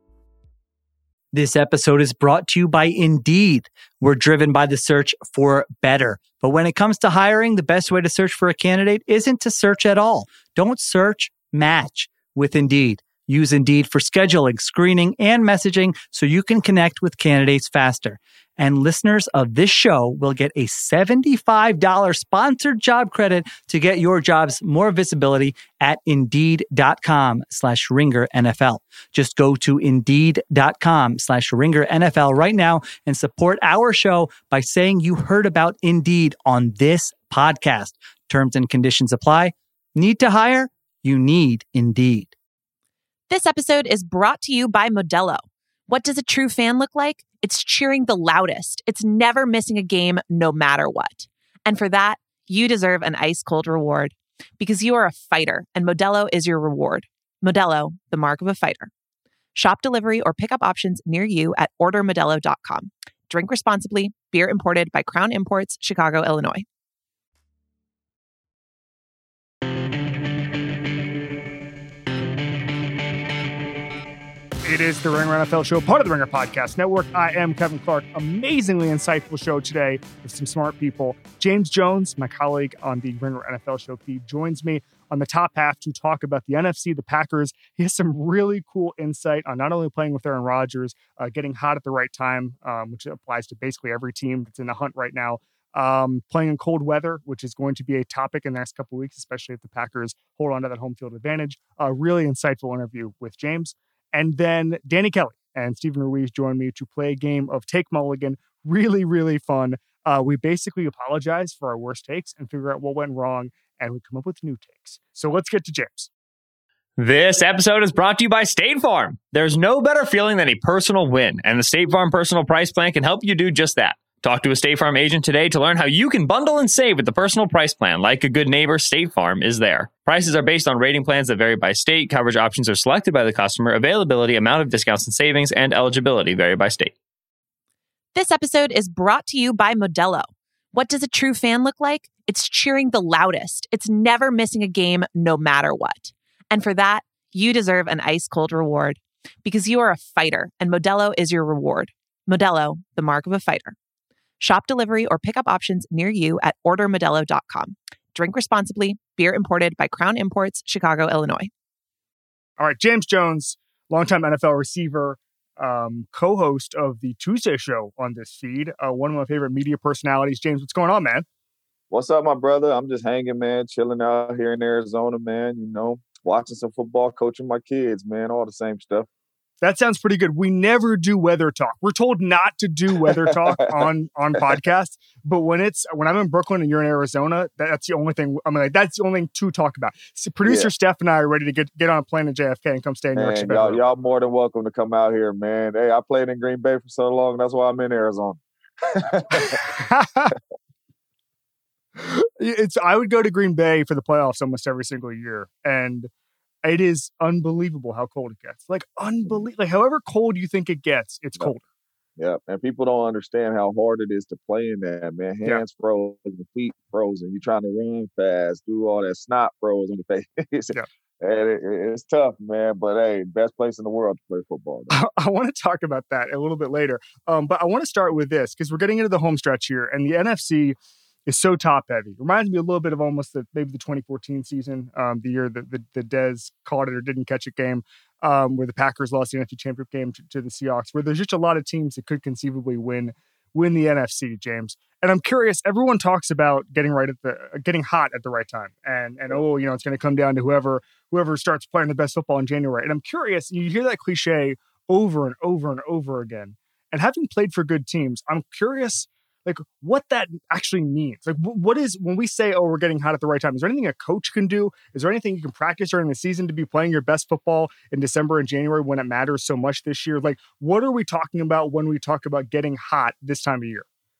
This episode is brought to you by Indeed. We're driven by the search for better. But when it comes to hiring, the best way to search for a candidate isn't to search at all. Don't search, match with Indeed. Use Indeed for scheduling, screening, and messaging so you can connect with candidates faster and listeners of this show will get a $75 sponsored job credit to get your jobs more visibility at indeed.com slash ringer NFL. Just go to indeed.com slash ringer NFL right now and support our show by saying you heard about Indeed on this podcast. Terms and conditions apply. Need to hire? You need Indeed. This episode is brought to you by Modelo. What does a true fan look like? It's cheering the loudest. It's never missing a game, no matter what. And for that, you deserve an ice cold reward because you are a fighter and Modelo is your reward. Modelo, the mark of a fighter. Shop delivery or pickup options near you at ordermodelo.com. Drink responsibly. Beer imported by Crown Imports, Chicago, Illinois. It is the Ringer NFL show, part of the Ringer Podcast Network. I am Kevin Clark. Amazingly insightful show today with some smart people. James Jones, my colleague on the Ringer NFL show feed, joins me on the top half to talk about the NFC, the Packers. He has some really cool insight on not only playing with Aaron Rodgers, uh, getting hot at the right time, um, which applies to basically every team that's in the hunt right now. Um, playing in cold weather, which is going to be a topic in the next couple weeks, especially if the Packers hold on to that home field advantage. A really insightful interview with James. And then Danny Kelly and Steven Ruiz joined me to play a game of Take Mulligan. Really, really fun. Uh, we basically apologize for our worst takes and figure out what went wrong, and we come up with new takes. So let's get to James. This episode is brought to you by State Farm. There's no better feeling than a personal win, and the State Farm Personal Price Plan can help you do just that. Talk to a State Farm agent today to learn how you can bundle and save with the personal price plan. Like a good neighbor, State Farm is there. Prices are based on rating plans that vary by state. Coverage options are selected by the customer. Availability, amount of discounts and savings, and eligibility vary by state. This episode is brought to you by Modelo. What does a true fan look like? It's cheering the loudest. It's never missing a game, no matter what. And for that, you deserve an ice cold reward because you are a fighter and Modelo is your reward. Modelo, the mark of a fighter. Shop delivery or pickup options near you at ordermodelo.com. Drink responsibly. Beer imported by Crown Imports, Chicago, Illinois. All right, James Jones, longtime NFL receiver, um, co-host of the Tuesday show on this feed. Uh, one of my favorite media personalities. James, what's going on, man? What's up, my brother? I'm just hanging, man, chilling out here in Arizona, man. You know, watching some football, coaching my kids, man. All the same stuff. That sounds pretty good. We never do weather talk. We're told not to do weather talk on on podcasts, but when it's when I'm in Brooklyn and you're in Arizona, that's the only thing. I'm like, that's the only thing to talk about. So producer yeah. Steph and I are ready to get get on a plane to JFK and come stay in New York. Y'all, y'all more than welcome to come out here, man. Hey, I played in Green Bay for so long. That's why I'm in Arizona. it's I would go to Green Bay for the playoffs almost every single year, and it is unbelievable how cold it gets. Like unbelievable. Like however cold you think it gets, it's colder. Yeah, and people don't understand how hard it is to play in that, man. Hands yeah. frozen, feet frozen. You're trying to run fast, do all that snot froze on your face. yeah. And it, it's tough, man. But hey, best place in the world to play football. I, I, want to talk about that a little bit later. Um, but I want to start with this because we're getting into the home stretch here, and the NFC is so top heavy. Reminds me a little bit of almost the, maybe the 2014 season, um, the year that the, the Dez caught it or didn't catch it game, um, where the Packers lost the NFC Championship game to, to, the Seahawks, where there's just a lot of teams that could conceivably win win the NFC, James. And I'm curious. Everyone talks about getting right at the getting hot at the right time, and and oh, you know, it's going to come down to whoever whoever starts playing the best football in January. And I'm curious. You hear that cliche over and over and over again. And having played for good teams, I'm curious like what that actually means. Like what is when we say, oh, we're getting hot at the right time, is there anything a coach can do? Is there anything you can practice during the season to be playing your best football in December and January when it matters so much this year? Like what are we talking about when we talk about getting hot this time of year?